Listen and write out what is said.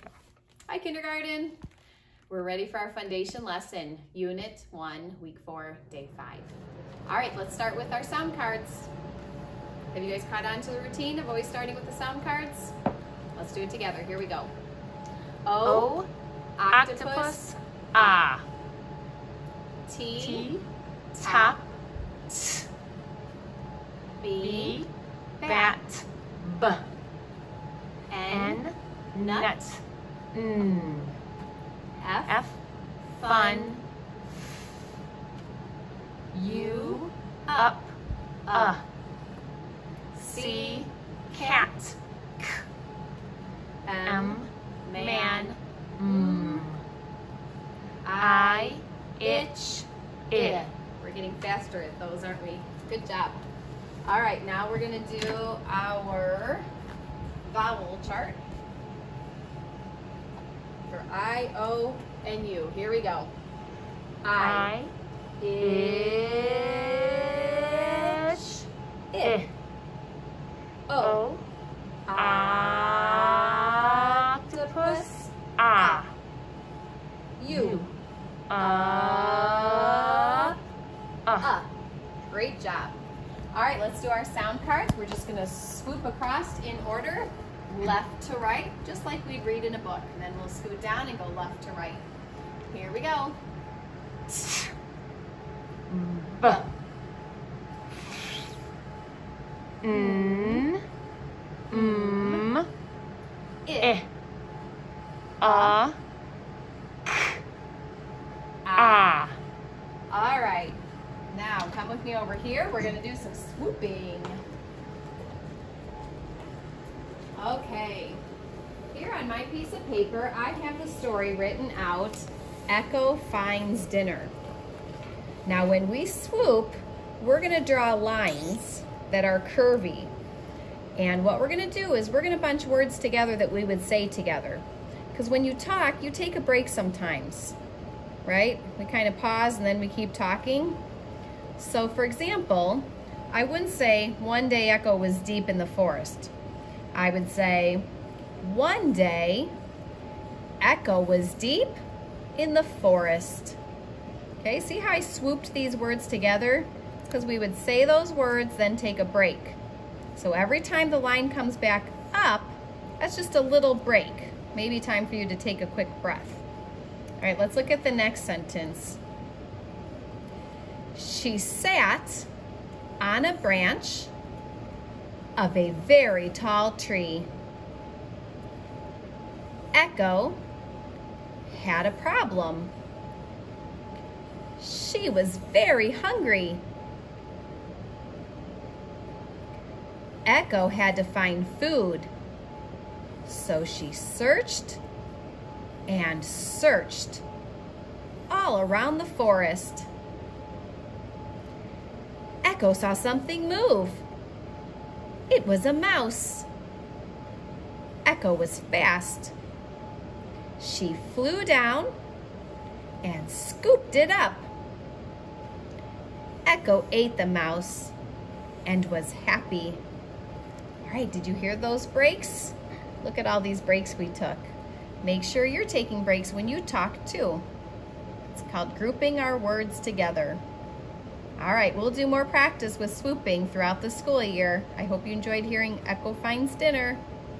Hi, kindergarten. We're ready for our Fundations lesson, unit one, week four, day five. All right, let's start with our sound cards. Have you guys caught on to the routine of always starting with the sound cards? Let's do it together. Here we go. O, O, octopus, ah. T, T, top, t, B, B, bat, b, N, N, nut, n, F, F, fun, U, up, uh, C, cat, k, M, man, mm, I, itch, it. We're getting faster at those, aren't we? Good job. All right, now we're gonna do our vowel chart I, O, and U. Here we go. I, I, itch, itch, it. O, octopus, ah, U, uh. uh. Great job. All right, let's do our sound cards. We're just gonna swoop across in order, left to right, just like we'd read in a book. And then we'll scoot down and go left to right. Here we go. B. N. M. Eh. A. K. Ah. All right. Now, come with me over here. We're gonna do some swooping. Okay. Here on my piece of paper, I have the story written out, Echo Finds Dinner. Now, when we swoop, we're gonna draw lines that are curvy. And what we're gonna do is we're gonna bunch words together that we would say together. Because when you talk, you take a break sometimes, right? We kind of pause and then we keep talking. So for example, I wouldn't say one day Echo was deep in the forest. I would say one day Echo was deep in the forest. Okay, see how I swooped these words together? Because we would say those words, then take a break. So every time the line comes back up, that's just a little break. Maybe time for you to take a quick breath. All right, let's look at the next sentence. She sat on a branch of a very tall tree. Echo had a problem. She was very hungry. Echo had to find food. So she searched and searched all around the forest. Echo saw something move. It was a mouse. Echo was fast. She flew down and scooped it up. Echo ate the mouse and was happy. All right, did you hear those breaks? Look at all these breaks we took. Make sure you're taking breaks when you talk too. It's called grouping our words together. All right, we'll do more practice with swooping throughout the school year. I hope you enjoyed hearing Echo Finds Dinner.